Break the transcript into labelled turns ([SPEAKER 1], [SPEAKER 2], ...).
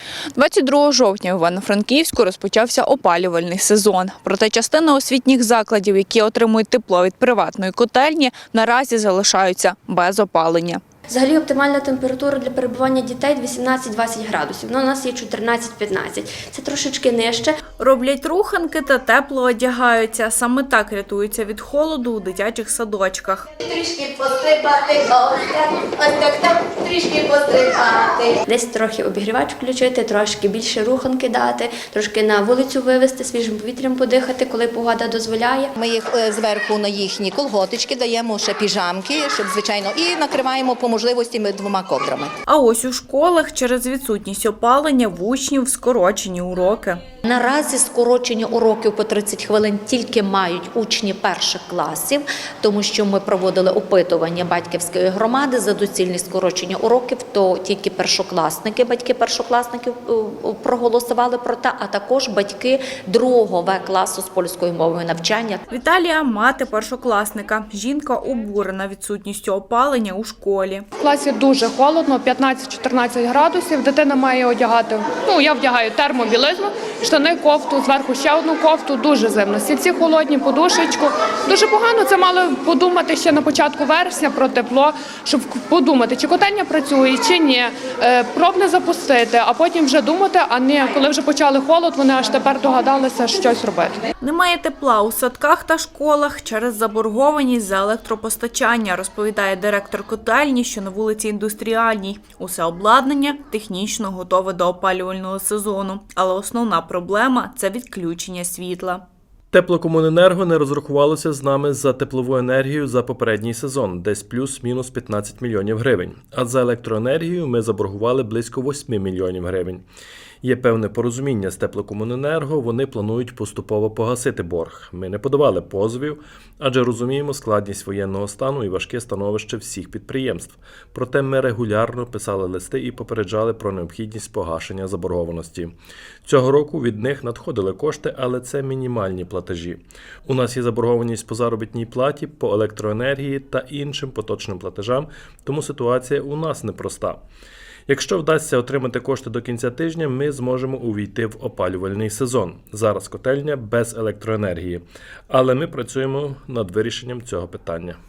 [SPEAKER 1] 22 жовтня в Івано-Франківську розпочався опалювальний сезон. Проте частина освітніх закладів, які отримують тепло від приватної котельні, наразі залишаються без опалення.
[SPEAKER 2] Взагалі оптимальна температура для перебування дітей 18-20 градусів. Ну, у нас є 14-15. Це трошечки нижче.
[SPEAKER 1] Роблять руханки та тепло одягаються. Саме так рятуються від холоду у дитячих садочках.
[SPEAKER 3] Трішки пострибати, ось так, так, трішки пострибати.
[SPEAKER 2] Десь трохи обігрівач включити, трошки більше руханки дати, трошки на вулицю вивезти, свіжим повітрям подихати, коли погода дозволяє.
[SPEAKER 3] Ми їх е, зверху на їхні колготички даємо ще піжамки, щоб звичайно, і накриваємо по можливості ми двома ковдрами.
[SPEAKER 1] А ось у школах через відсутність опалення в учнів скорочені уроки.
[SPEAKER 4] Наразі скорочення уроків по 30 хвилин тільки мають учні перших класів, тому що ми проводили опитування батьківської громади за доцільність скорочення уроків. То тільки першокласники, батьки першокласників е, проголосували про те, а також батьки другого В класу з польською мовою навчання.
[SPEAKER 1] Vіталія – мати першокласника. Жінка обурена відсутністю опалення у школі.
[SPEAKER 5] В класі дуже холодно, 15-14 градусів. Дитина має одягати. Ну я вдягаю термобілизну, штани, кофту, зверху ще одну кофту. Дуже зимно. Сільці холодні, подушечку. Дуже погано це мали подумати ще на початку вересня про тепло, щоб подумати, чи котельня працює, чи ні. Е, Пробне запустити, а потім вже думати. А не коли вже почали холод, вони аж тепер догадалися щось робити.
[SPEAKER 1] Немає тепла у садках та школах через заборгованість за електропостачання, розповідає директор котельні, що на вулиці Індустріальній. Усе обладнання технічно готове до опалювального сезону, але основна проблема це відключення світла.
[SPEAKER 6] Теплокомуненерго не розрахувалося з нами за теплову енергію за попередній сезон, десь плюс-мінус 15 мільйонів гривень. А за електроенергію ми заборгували близько 8 мільйонів гривень. Є певне порозуміння з теплокомуненерго, вони планують поступово погасити борг. Ми не подавали позовів, адже розуміємо складність воєнного стану і важке становище всіх підприємств. Проте ми регулярно писали листи і попереджали про необхідність погашення заборгованості. Цього року від них надходили кошти, але це мінімальні платежі. У нас є заборгованість по заробітній платі, по електроенергії та іншим поточним платежам, тому ситуація у нас непроста. Якщо вдасться отримати кошти до кінця тижня, ми зможемо увійти в опалювальний сезон. Зараз котельня без електроенергії, але ми працюємо над вирішенням цього питання.